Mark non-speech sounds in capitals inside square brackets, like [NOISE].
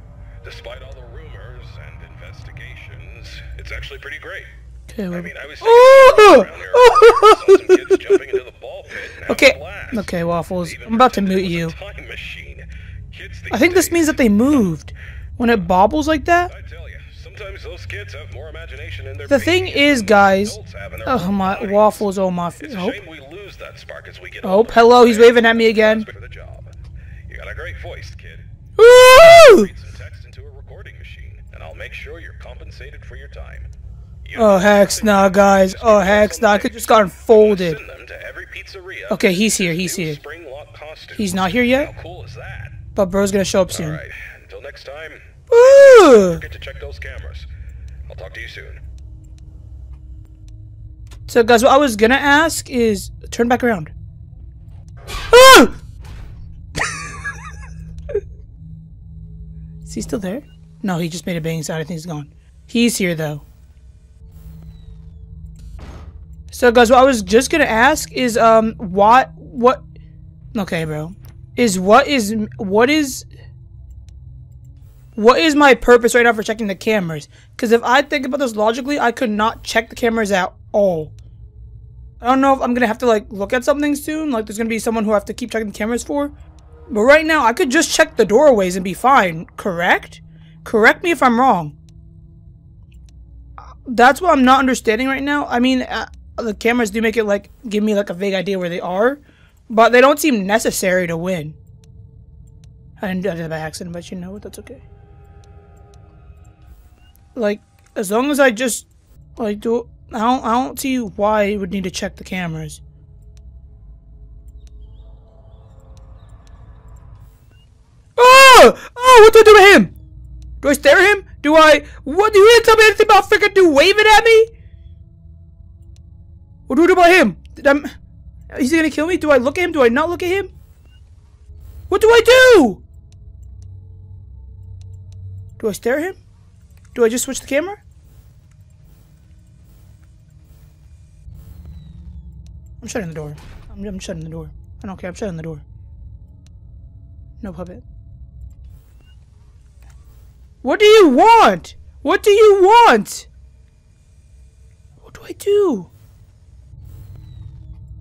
despite all the rumors and investigations, it's actually pretty great. Okay, I mean, I was oh! here, saw some kids jumping into the ball pit and having a Okay, okay, Waffles. I'm about to mute you. machine. I think this means that they moved. When it bobbles like that. days, I tell you, sometimes those kids have more imagination in their The thing is, guys. adults have in their Oh my waffles! Oh my. Oh, we lose that spark as we get oh hello. He's waving at me again. You got a great voice, kid. Woo! Text into a recording machine, and I'll make sure you're compensated for your time. You Oh, oh heck, nah, guys. Oh some nah. I could just gotten folded. Send them to every pizzeria Okay, he's here, he's here. spring lock costume. He's not here yet, How cool is that? but bro's gonna show up soon. right. Until next time, Woo! get to check those cameras. I'll talk to you soon. So guys, what I was gonna ask is turn back around. Ah! [LAUGHS] is he still there? No, he just made a banging sound. I think he's gone. He's here though. So guys, what I was just gonna ask is um what what okay bro is what is what is what is my purpose right now for checking the cameras? Because if I think about this logically, I could not check the cameras at all. I don't know if I'm gonna have to like look at something soon. Like there's gonna be someone who I have to keep checking the cameras for. But right now, I could just check the doorways and be fine. Correct? Correct me if I'm wrong. That's what I'm not understanding right now. I mean, uh, the cameras do make it like give me like a vague idea where they are, but they don't seem necessary to win. I didn't do that by accident, but you know what? That's okay. Like as long as I just like do, I don't I don't see why you would need to check the cameras. Oh! Oh! What do I do to him? Do I stare at him? Do I? What do you didn't tell me anything about freaking do waving at me? What do I do about him? Did I'm, is he gonna kill me? Do I look at him? Do I not look at him? What do I do? Do I stare at him? Do I just switch the camera? I'm shutting the door. I'm, I'm shutting the door. I don't care. I'm shutting the door. No puppet. What do you want? What do you want? What do I do?